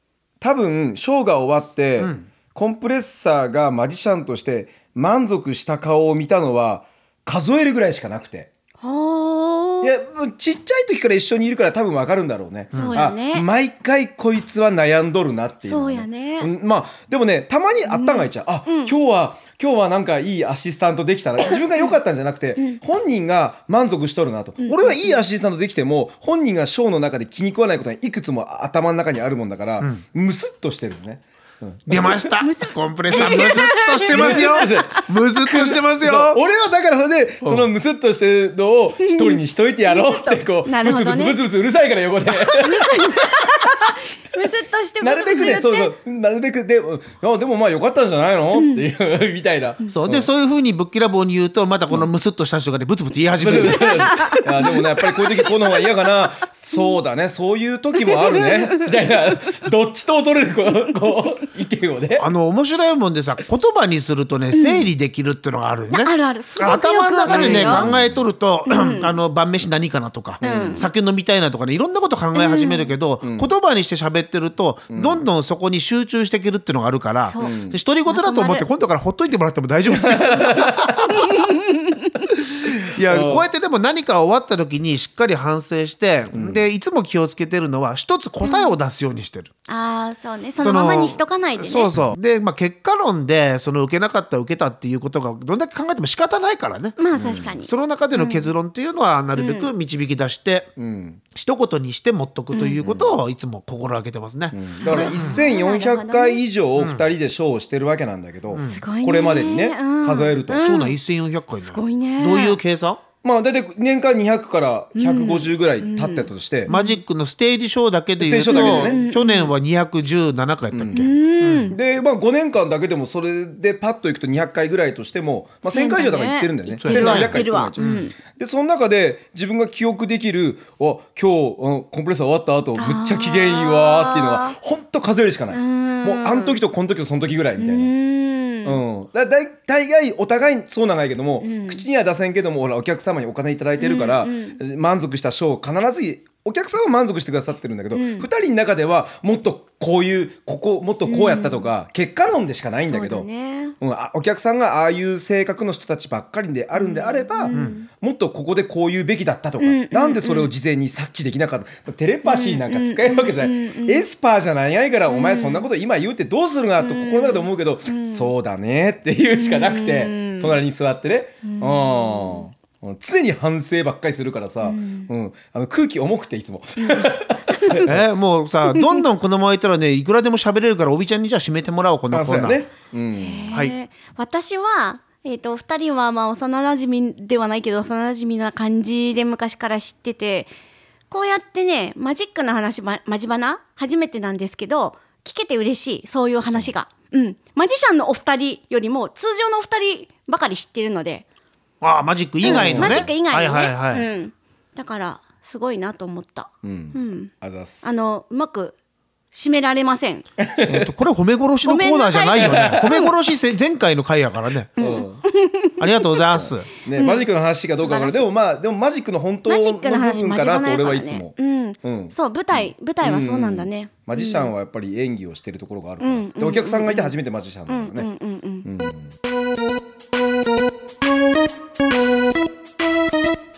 多分ショーが終わって、コンプレッサーがマジシャンとして満足した顔を見たのは数えるぐらいしかなくて。ほいーやもうちっちゃい時から一緒にいるから多分わかるんだろうね。そうやねあ毎回こいつは悩んどるなっていうのは、そうやねんまあでもねたまにあったんがいちゃう。あ、今日は今日はなんかいいアシスタントできたな。自分が良かったんじゃなくて、本人が満足しとるなと。俺はいいアシスタントできても本人がショーの中で気に食わないことがいくつも頭の中にあるもんだから、ムスッとしてるのね。出ました。コンプレッサーむずっとして ますよ。むずっとしてます よ。俺はだからそれでそのムスッとしてるのを一人にしといてやろうってこうなるほどねブツブツブツブツうるさいから横で。むすっとしてむ なするっとべく言ね、っそうて。そう、なるべくで、うんあ、でもまあ良かったんじゃないの、っていう、 みたいな。そうでそういう風にぶっきらぼうに言うとまたこのむすっとした人がねブツブツ言い始め る。 いやでもね、やっぱりこういう時、こうの方が嫌かな。そうだね、そういう時もある ね、みたいな。どっちと取れる、こう、こう、意見をね。あの面白いもんでさ言葉にするとね整理できるっていうのがあるね。あるあるすごくよく頭の中でねわかるよ考えとると あの晩飯何かなとか酒飲みたいなとかねいろんなこと考え始めるけど言葉にして喋ってるとどんどんそこに集中していけるっていうのがあるからそううんで独り言だと思ってまとまる今度からほっといてもらっても大丈夫 ですよ。いやこうやってでも何か終わった時にしっかり反省して、でいつも気をつけてるのは一つ答えを出すようにしてる、ああそうねそのままにしとかないでね。そうそうで、まあ、結果論でその受けなかった受けたっていうことがどんだけ考えても仕方ないからね、まあ確かに。その中での結論っていうのはなるべく導き出して、ん一言にして持っとくということをいつも心がけてますね。だから1400回以上二人でショーをしてるわけなんだけど、すごいねこれまでにねうん数えると、そうなん1400回すごいねどういう計算まあ大体年間200から150ぐらい経ってたとして、マジックのステージショーだけで言うステと、ージショーだけで去年は217回やったっけ、うん。で、まあ、5年間だけでもそれでパッといくと200回ぐらいとしても、まあ、1000回以上だから行ってるんだよね行ってるわ1700回行ってる行ってるわんだよでその中で自分が記憶できる「あ今日あのコンプレッサー終わった後めっちゃ機嫌いいわ」っていうのあはほんと数よりしかないんもうあの時とこの時とその時ぐらいみたいな。うん。うん、だだい大概お互いそうなんやけども、口には出せんけどもほらお客様にお金いただいてるから、満足した賞を必ずお客様は満足してくださってるんだけど、二人の中ではもっとこういうここもっとこうやったとか、結果論でしかないんだけどそうだねうん、あお客さんがああいう性格の人たちばっかりであるんであれば、もっとここでこういうべきだったとか、なんでそれを事前に察知できなかったテレパシーなんか使えるわけじゃない、エスパーじゃないやいから、お前そんなこと今言うってどうするがと心の中で思うけど、そうだねっていうしかなくて、隣に座ってね、うん常に反省ばっかりするからさ、うんあの空気重くていつも。 えーもうさどんどんこのままいったらねいくらでも喋れるからおびちゃんにじゃあ締めてもらおうこのあコそうーやナー、ねうんえーはい私は、えー、と2人はまあ幼馴染ではないけど幼馴染な感じで昔から知っててこうやってねマジックの話まマジバナ初めてなんですけど聞けて嬉しいそういう話が、うん、マジシャンのお二人よりも通常のお二人ばかり知ってるので、あーマジック以外のね、マジック以外のね、はいはいはい、うん、だからすごいなと思った、うん、あざっすあのうまく締められませんえーとこれ褒め殺しのコーナーじゃないよね褒め殺しせ前回の回やからねうんありがとうございますね、マジックの話かどうかわからないでもまあでもマジックの本当のマ部ジックの話分マかジなバとナや俺かはいらつねも、うん、うんそう舞台舞台はそうなんだね、マジシャンはやっぱり演技をしてるところがあるから、でお客さんがいて初めてマジシャンなんだよね、